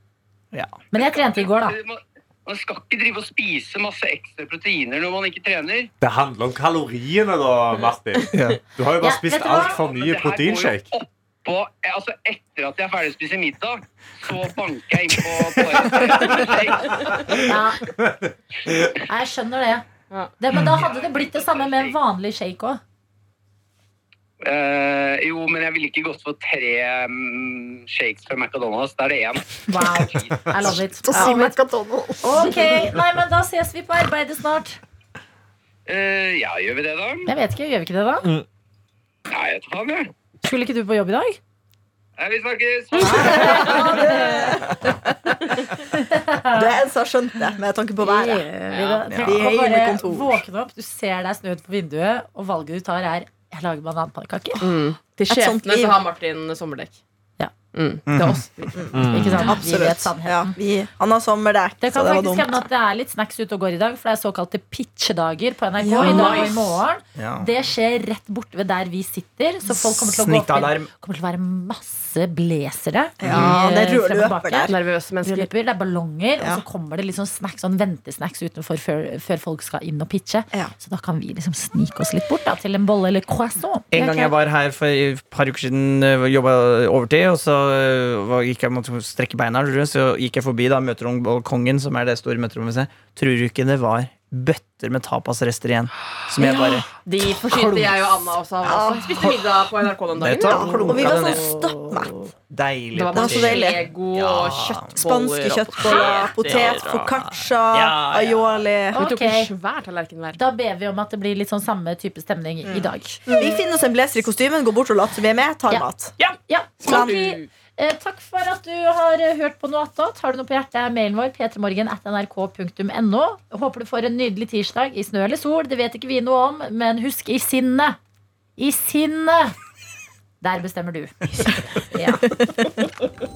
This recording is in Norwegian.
Ja. Men jeg trente i går, da. Eh, Man, man skal ikke drive og spise masse ekstra proteiner når man ikke trener. Det handler om kaloriene, da, Martin. Du har Ja, jo bare vet spist du hva? altfor mye Det her går jo proteinshake. oppå, eh, altså etter at jeg er ferdig å spise middag, så banker jeg innpå bare Ja. Jeg skjønner det. det. Men da hadde det blitt det samme med en vanlig shake òg. Eh, Jo, men jeg ville ikke gått for tre mm, shakes fra McDonald's. Da er det én. Wow. I love it. I love it. Ok, Nei, men da ses vi på arbeidet snart. Eh, ja, gjør vi det, da? Jeg vet ikke, Gjør vi ikke det, da? Nei, jeg tar det. Skulle ikke du på jobb i dag? Eh, Vi snakkes! Ha det! Det er en som har skjønt det, med tanke på været. Ja, Tenk Ja. å bare Hele kontor. våkne opp, du ser deg snø utenfor vinduet, og valget du tar, er jeg lager bananpannekaker. Til Et sånt sjefene liv. så har Martin sommerdekk. Ja. Mm. Det er oss. Ikke sant? Vi vet Mm. Absolutt. sannheten. Ja, vi, han har sommerdekk, Det så kan det var faktisk dumt. hende at det er litt snacks ute og går i dag, for det er såkalte pitchedager på NRK Ja. i dag og i Nice. morgen. Ja. Det skjer rett borte ved der vi sitter, så folk kommer til å gå opp i- Snittalarm. kommer til å være masse blazere. Ja, i, det er eh, rød frem og bak løper der. Nervøse Rød mennesker. løper, det er ballonger, Ja. og så kommer det litt sånn snacks, sånn ventesnacks utenfor før, før folk skal inn og pitche. Ja. Så da kan vi liksom snike oss litt bort da, til en bolle eller croissant. En gang jeg var her for et par uker siden, jobba overtid, og så øh, var- gikk jeg måtte strekke beina, tror jeg, så gikk jeg forbi da møterombalkongen, som er det store møterommet vi ser. Tror du ikke det var bøtter med tapasrester igjen? Som jeg bare De forsynte jeg og Anna også av. Altså. Vi Spiste middag på NRK den Vet dagen. du hva? Ja. Og vi var Klunka det sånn ned. stappmett. Deilig. Det var var bare så potet. deilig. Lego Ja. og kjøttboller. Spanske og- kjøttboller, Helt potet, rå. foccaccia, Ja, ja. aioli. Vi tok Ok. en svær tallerken hver. Da ber vi om at det blir litt sånn samme type stemning i dag. Vi finner oss en blazer i kostymen, går bort og later som vi er med, tar Ja. mat. Ja, Plan. Sofie, eh, takk for at du har eh, hørt på noe attåt. Har du noe på hjertet, er mailen vår p3morgen.nrk.no. Håper du får en nydelig tirsdag i snø eller sol. Det vet ikke vi noe om, men husk i sinnet. I sinnet! Der bestemmer du. Ja. Du